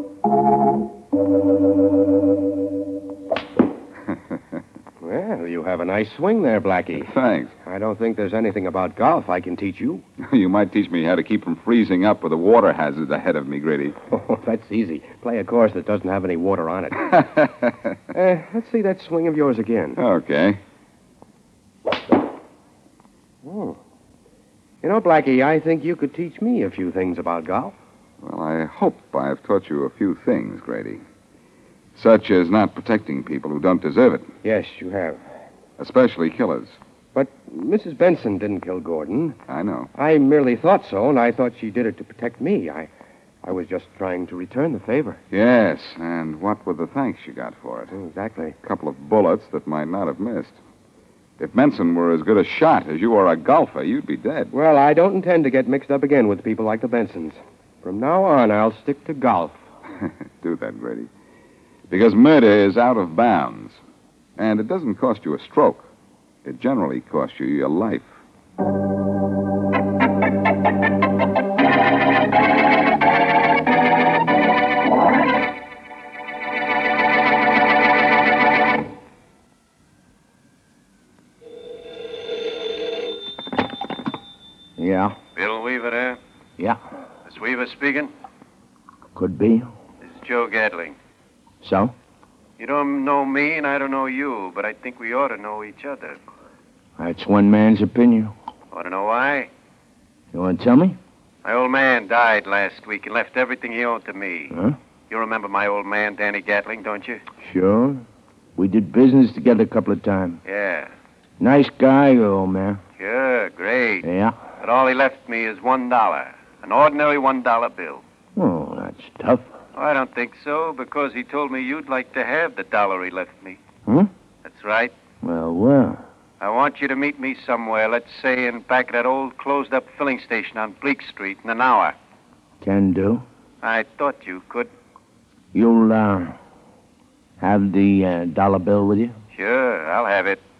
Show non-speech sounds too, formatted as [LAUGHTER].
Well, you have a nice swing there, Blackie. Thanks. [LAUGHS] I don't think there's anything about golf I can teach you. [LAUGHS] You might teach me how to keep from freezing up with a water hazard ahead of me, Grady. Oh, that's easy. Play a course that doesn't have any water [LAUGHS] on it. uh, let's see that swing of yours again. Okay. Oh. You know, Blackie, I think you could teach me a few things about golf. Well, I hope I've taught you a few things, Grady. Such as not protecting people who don't deserve it, Yes, you have. especially killers. But Mrs. Benson didn't kill Gordon. I know. I merely thought so, and I thought she did it to protect me. I, I was just trying to return the favor. Yes, and what were the thanks you got for it? Exactly. A couple of bullets that might not have missed. If Benson were as good a shot as you are a golfer, you'd be dead. Well, I don't intend to get mixed up again with people like the Bensons. From now on, I'll stick to golf. Do that, Grady. Because murder is out of bounds. And it doesn't cost you a stroke, it generally costs you your life. Yeah, Bill Weaver there? yeah, Miss Weaver speaking? could be. This is Joe Gatling. So? You don't know me, and I don't know you, but I think we ought to know each other. That's one man's opinion. Want to know why? You want to tell me? My old man died last week and left everything he owned to me. Huh? You remember my old man, Danny Gatling, don't you? Sure. We did business together a couple of times. Yeah. Nice guy, your old man. Sure, great. Yeah. But all he left me is one dollar, an ordinary one dollar bill. Oh, that's tough. Oh, I don't think so, because he told me you'd like to have the dollar he left me. Huh? That's right. Hmm? Well, well. I want you to meet me somewhere, let's say in back of that old closed up filling station on Bleak Street in an hour. Can do. I thought you could. You'll, uh, have the uh, dollar bill with you? Sure, I'll have it.